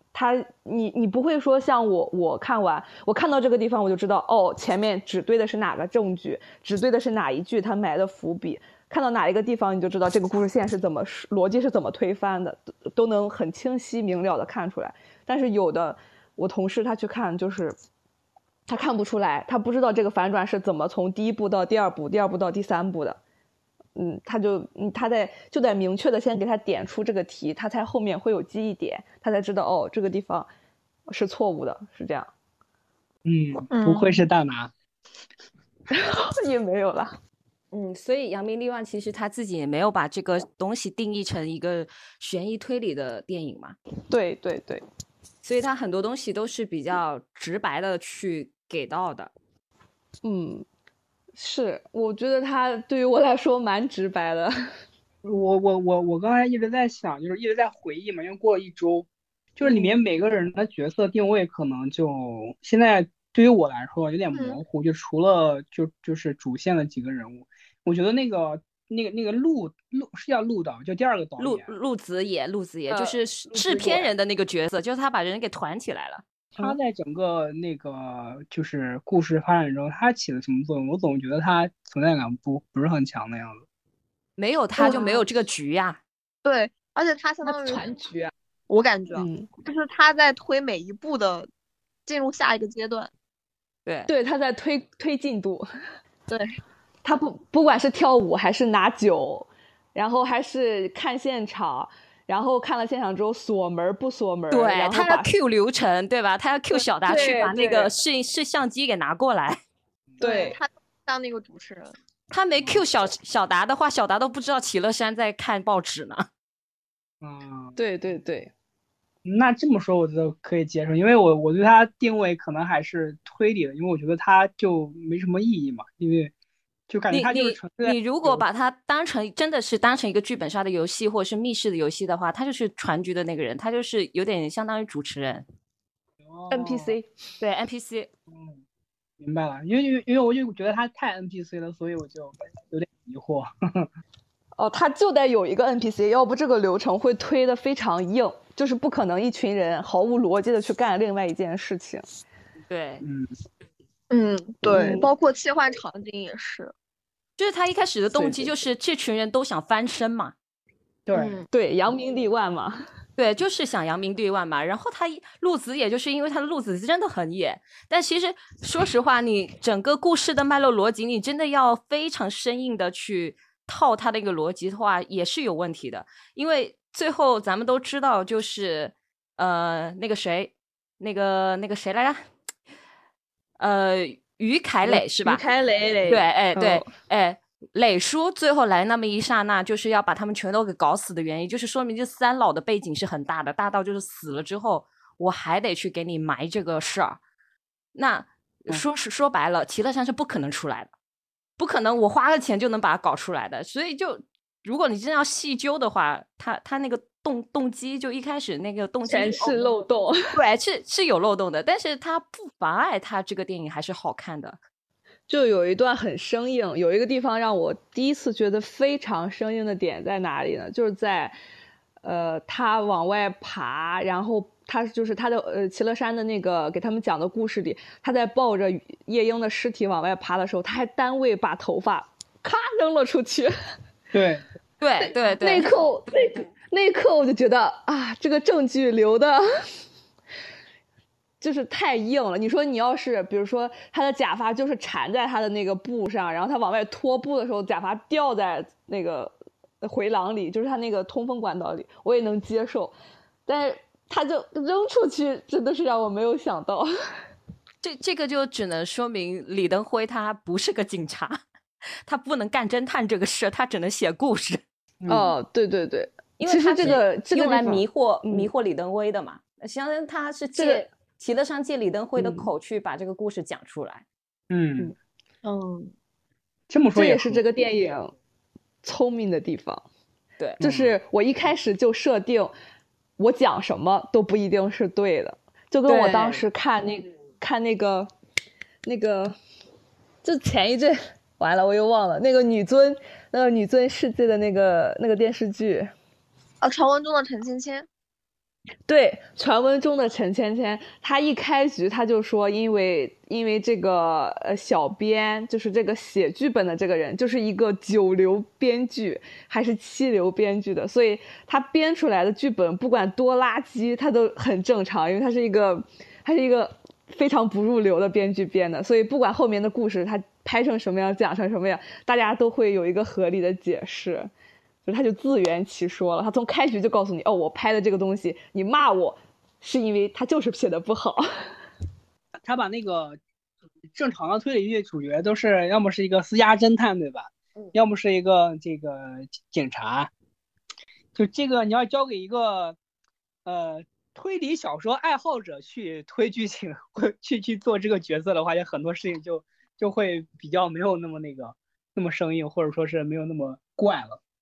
他，你你不会说像我，我看完，我看到这个地方我就知道，哦，前面只对的是哪个证据，只对的是哪一句他埋的伏笔，看到哪一个地方你就知道这个故事线是怎么逻辑是怎么推翻的，都都能很清晰明了的看出来。但是有的我同事他去看就是。他看不出来，他不知道这个反转是怎么从第一步到第二步，第二步到第三步的。嗯，他就嗯，他在就得明确的先给他点出这个题，他才后面会有记忆点，他才知道哦，这个地方是错误的，是这样。嗯，不愧是大拿，也没有了。嗯，所以扬名立万其实他自己也没有把这个东西定义成一个悬疑推理的电影嘛。对对对，所以他很多东西都是比较直白的去。给到的，嗯，是，我觉得他对于我来说蛮直白的。我我我我刚才一直在想，就是一直在回忆嘛，因为过了一周，就是里面每个人的角色定位可能就现在对于我来说有点模糊，就除了就就是主线的几个人物，我觉得那个那个那个陆陆是叫陆导，就第二个导陆演，陆子野，陆子野呃就是制片人的那个角色，就是他把人给团起来了。他在整个那个就是故事发展中，他起了什么作用？我总觉得他存在感不不是很强的样子。没有他就没有这个局呀、对，而且他相那当于全局啊，我感觉就是他在推每一步的进入下一个阶段。对对，他在推推进度，对，他不不管是跳舞还是拿酒，然后还是看现场，然后看了现场之后锁门不锁门，对他要 Q 流程，对吧？他要 Q 小达去把那个对摄摄像机给拿过来。对他当那个主持人。他没 Q 小小达的话，小达都不知道齐乐山在看报纸呢。嗯，对对对，那这么说我觉得可以接受，因为我我对他定位可能还是推理的，因为我觉得他就没什么意义嘛，因为就感觉你他就是你纯粹你如果把它当成真的是当成一个剧本杀的游戏，或者是密室的游戏的话，他就是传局的那个人，他就是有点相当于主持人，哦 NPC 对 NPC。嗯，明白了，因为因为因为我就觉得他太 NPC 了，所以我就有点疑惑。哦，他就得有一个 NPC，要不这个流程会推的非常硬，就是不可能一群人毫无逻辑的去干另外一件事情。对，嗯，嗯，对，嗯包括切换场景也是。就是他一开始的动机就是这群人都想翻身嘛，对，嗯对，扬名立万嘛。对，就是想扬名立万嘛。然后他一路子也就是因为他的路子真的很野，但其实说实话，你整个故事的脉络逻辑，你真的要非常生硬的去套他的一个逻辑的话，也是有问题的。因为最后咱们都知道，就是呃那个谁，那个那个谁来着？呃，于凯磊是吧？于凯磊磊，对，哎，对嗯，哎，磊叔最后来那么一刹那，就是要把他们全都给搞死的原因，就是说明这三老的背景是很大的，大到就是死了之后，我还得去给你埋这个事儿。那说是说白了，齐乐山是不可能出来的，不可能我花了钱就能把它搞出来的。所以就如果你真要细究的话，他他那个动动机就一开始那个动机全是漏洞。对，是是有漏洞的，但是它不妨碍他这个电影还是好看的。就有一段很生硬，有一个地方让我第一次觉得非常生硬的点在哪里呢？就是在，呃，他往外爬，然后他就是他的呃齐乐山的那个给他们讲的故事里，他在抱着夜莺的尸体往外爬的时候，他还单位把头发咔扔了出去。对，对对对，那一刻，那那一刻我就觉得啊，这个证据留的，就是太硬了。你说你要是比如说他的假发就是缠在他的那个布上，然后他往外拖布的时候，假发掉在那个回廊里，就是他那个通风管道里，我也能接受。但是他就扔出去，真的是让我没有想到。这这个就只能说明李登辉他不是个警察，他不能干侦探这个事，他只能写故事，嗯。哦，对对对，因为他是其实这个这个用来迷惑嗯。迷惑李登辉的嘛，相当于他是这个借齐乐山借李登辉的嗯。口去把这个故事讲出来。嗯，嗯，这么说也这也是这个电影聪明的地方。对，就是我一开始就设定，我讲什么都不一定是对的，就跟我当时看那看那个那个，就前一阵完了我又忘了。那个女尊那个女尊世界的那个那个电视剧，啊，传闻中的陈芊芊，对，传闻中的陈芊芊，她一开局她就说，因为因为这个呃小编就是这个写剧本的这个人，就是一个九流编剧还是七流编剧的，所以他编出来的剧本不管多垃圾，他都很正常，因为他是一个他是一个非常不入流的编剧编的，所以不管后面的故事他拍成什么样，讲成什么样，大家都会有一个合理的解释。就他就自圆其说了，他从开局就告诉你，哦，我拍的这个东西，你骂我，是因为他就是写的不好。他把那个正常的推理剧主角都是要么是一个私家侦探，对吧？要么是一个这个警察。就这个你要交给一个呃推理小说爱好者去推剧情，或 去去做这个角色的话，就很多事情就就会比较没有那么那个那么生硬，或者说是没有那么怪了。